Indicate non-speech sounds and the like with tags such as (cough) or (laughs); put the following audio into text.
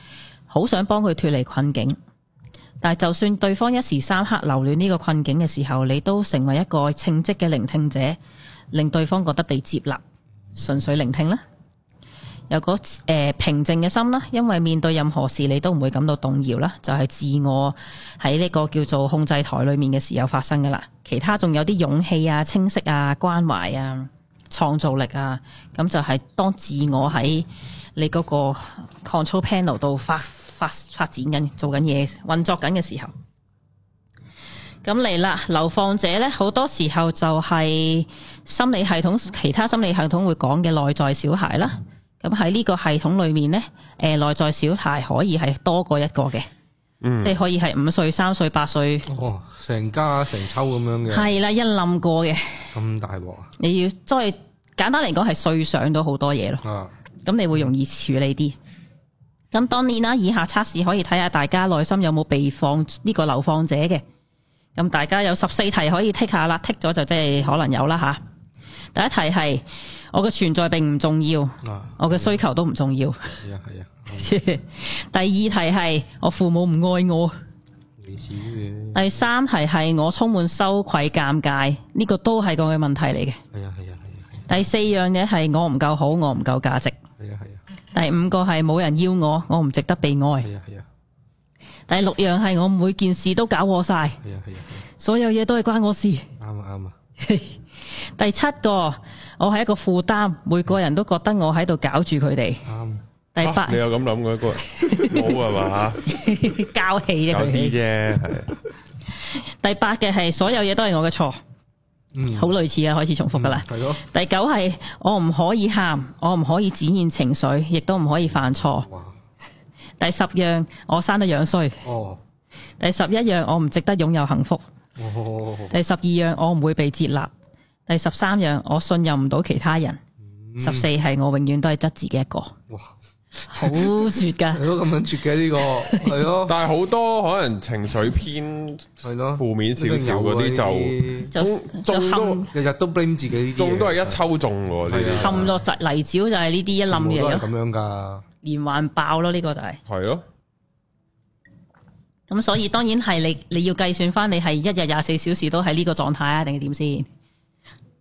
好想幫佢脱離困境。但就算對方一時三刻留戀呢個困境嘅時候，你都成為一個稱職嘅聆聽者，令對方覺得被接納，純粹聆聽啦。有個誒、呃平靜嘅心啦，因為面對任何事你都唔會感到動搖啦，就係、自我喺呢個叫做控制台裏面嘅時候發生噶啦。其他仲有啲勇氣啊、清晰啊、關懷啊、創造力啊，咁就係當自我喺你嗰個 control panel 度發發發展緊、做緊嘢、運作緊嘅時候。咁嚟啦，流放者呢，好多時候就係心理系統、其他心理系統會講嘅內在小孩啦。咁喺呢個系統裏面呢，誒內在小孩可以係多過一個嘅，即係可以係五歲、三歲、八歲，哦，成家成抽咁樣嘅，係啦，一冧過嘅。咁大鑊啊！你要再簡單嚟講係碎上到好多嘢咯，啊，咁你會容易處理啲。咁當然啦，以下測試可以睇下大家內心有冇被放呢個流放者嘅。咁大家有十四題可以剔下啦，剔咗就即係可能有啦吓。第一題係我嘅存在並唔重要，啊，我嘅需求都唔重要。 (laughs) 係啊係啊，第二題係我父母唔愛我。類似嘅，第三題係我充滿羞愧尷尬，呢、個都係個嘅問題嚟嘅。係啊係啊係啊第四樣嘢係我唔夠好，我唔夠價值。係啊係啊第五個係冇人要我，我唔值得被愛。係啊係啊第六樣係我每件事都搞我晒，係啊係啊，所有嘢都係關我事。啱啊啱啊，第七個，我係一個負擔，每個人都覺得我喺度搞住佢哋。啱。第啊八，你有咁諗嘅嗰日冇啊嘛？ (laughs) 交氣啫有啲佢。啫，係第八嘅係所有嘢都係我嘅錯，嗯好類似啊，開始重複噶啦。係咯，嗯第九係我唔可以喊，我唔可以展現情緒，亦都唔可以犯錯。哇，第十樣我生得樣衰，哦，第十一樣我唔值得擁有幸福，哦，第十二樣我唔會被接納，第十三樣我信任唔到其他人，嗯十四係我永遠都係得自己一個，哇，好絕噶 (laughs) 係，咯，咁樣絕嘅呢個，係咯，但係好多可能情緒偏係咯，負面少少嗰啲就就中就就中都冚日日都 blame 自己呢啲嘢，中都係 Dạ, 一抽中喎，呢係啊啲冚落窒泥沼就係呢啲一冧全部嘢都係咯，咁樣㗎，連環爆咯呢個就係、係咯，咁所以當然係你你要計算翻你係一日廿四小時都喺呢個狀態啊，定係點先？